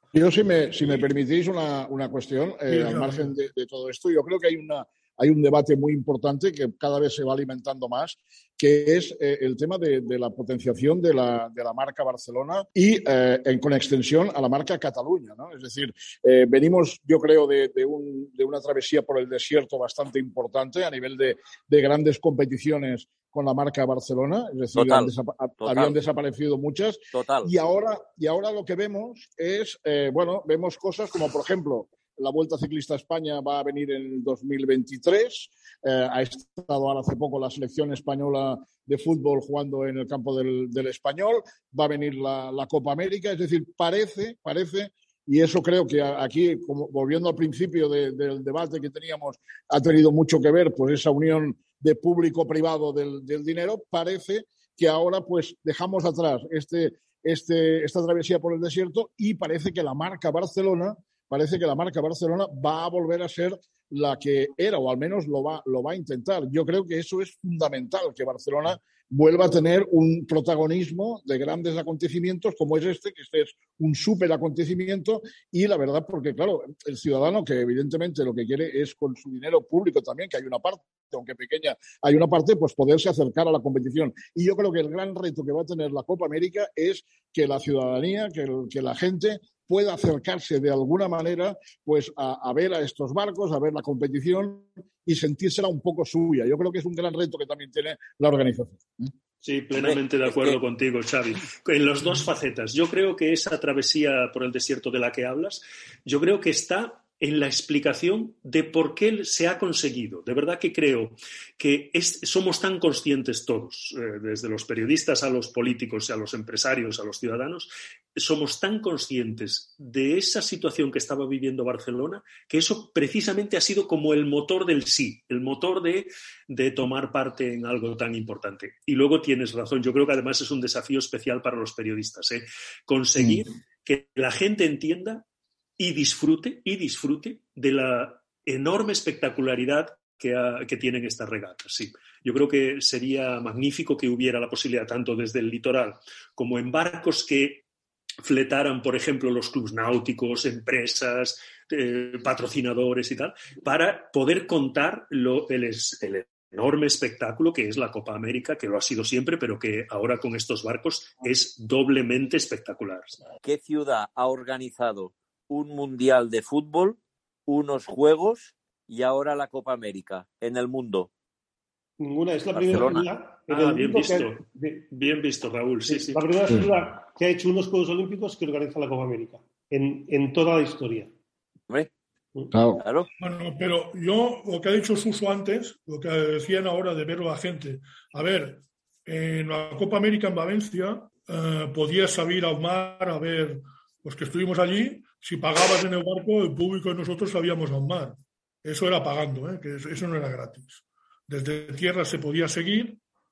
Yo, si me, si me permitís una, una cuestión, eh, al margen de, de, todo esto, yo creo que hay una, hay un debate muy importante que cada vez se va alimentando más, que es eh, el tema de, la potenciación de la, de la, marca Barcelona y eh, en, con extensión a la marca Cataluña. ¿no? Es decir, eh, venimos, yo creo, de, de, un, de, una travesía por el desierto bastante importante a nivel de, grandes competiciones con la marca Barcelona, es decir, habían desaparecido muchas. Y, ahora, y ahora lo que vemos es, bueno, vemos cosas como, por ejemplo, la Vuelta Ciclista a España va a venir en el 2023. Eh, ha estado ahora hace poco la selección española de fútbol jugando en el campo del, español. Va a venir la, Copa América. Es decir, parece, parece, y eso creo que aquí, como, volviendo al principio del debate que teníamos, ha tenido mucho que ver pues esa unión de público-privado del, del dinero. Parece que ahora pues dejamos atrás este, este, esta travesía por el desierto y parece que la marca Barcelona parece que la marca Barcelona va a volver a ser la que era, o al menos lo va, lo va a intentar. Yo creo que eso es fundamental, que Barcelona vuelva a tener un protagonismo de grandes acontecimientos como es este, que este es un súper acontecimiento y la verdad, porque claro, el ciudadano que evidentemente lo que quiere es con su dinero público también, que hay una parte, aunque pequeña, hay una parte, pues poderse acercar a la competición. Y yo creo que el gran reto que va a tener la Copa América es que la ciudadanía, que, que la gente pueda acercarse de alguna manera pues a, ver a estos barcos, a ver la competición y sentírsela un poco suya. Yo creo que es un gran reto que también tiene la organización. ¿eh? Sí, plenamente de acuerdo contigo, Xavi. En las dos facetas. Yo creo que esa travesía por el desierto de la que hablas, yo creo que está en la explicación de por qué se ha conseguido. De verdad que creo que somos tan conscientes todos, eh, desde los periodistas a los políticos, a los empresarios, a los ciudadanos, somos tan conscientes de esa situación que estaba viviendo Barcelona, que eso precisamente ha sido como el motor del sí, el motor de, tomar parte en algo tan importante. Y luego tienes razón, yo creo que además es un desafío especial para los periodistas, ¿eh? conseguir mm. que la gente entienda y disfrute, y disfrute de la enorme espectacularidad que, tienen estas regatas. Sí, yo creo que sería magnífico que hubiera la posibilidad, tanto desde el litoral como en barcos que fletaran, por ejemplo, los clubes náuticos, empresas, eh, patrocinadores y tal, para poder contar lo, el, el enorme espectáculo que es la Copa América, que lo ha sido siempre, pero que ahora con estos barcos es doblemente espectacular. ¿Qué ciudad ha organizado un mundial de fútbol, unos juegos y ahora la Copa América en el mundo. Ninguna, es la primera ciudad. Ah, bien visto, bien visto, Raúl. Sí, sí. La primera ciudad que ha hecho unos Juegos Olímpicos que organiza la Copa América en, en toda la historia. Mm. Claro. Bueno, pero yo, lo que ha dicho Suso antes, lo que decían ahora de ver a la gente. A ver, en la Copa América en Valencia eh, podías salir al mar a ver los que estuvimos allí si pagabas en el barco, el público y nosotros sabíamos al mar. Eso era pagando, ¿eh? que eso no era gratis. Desde tierra se podía seguir,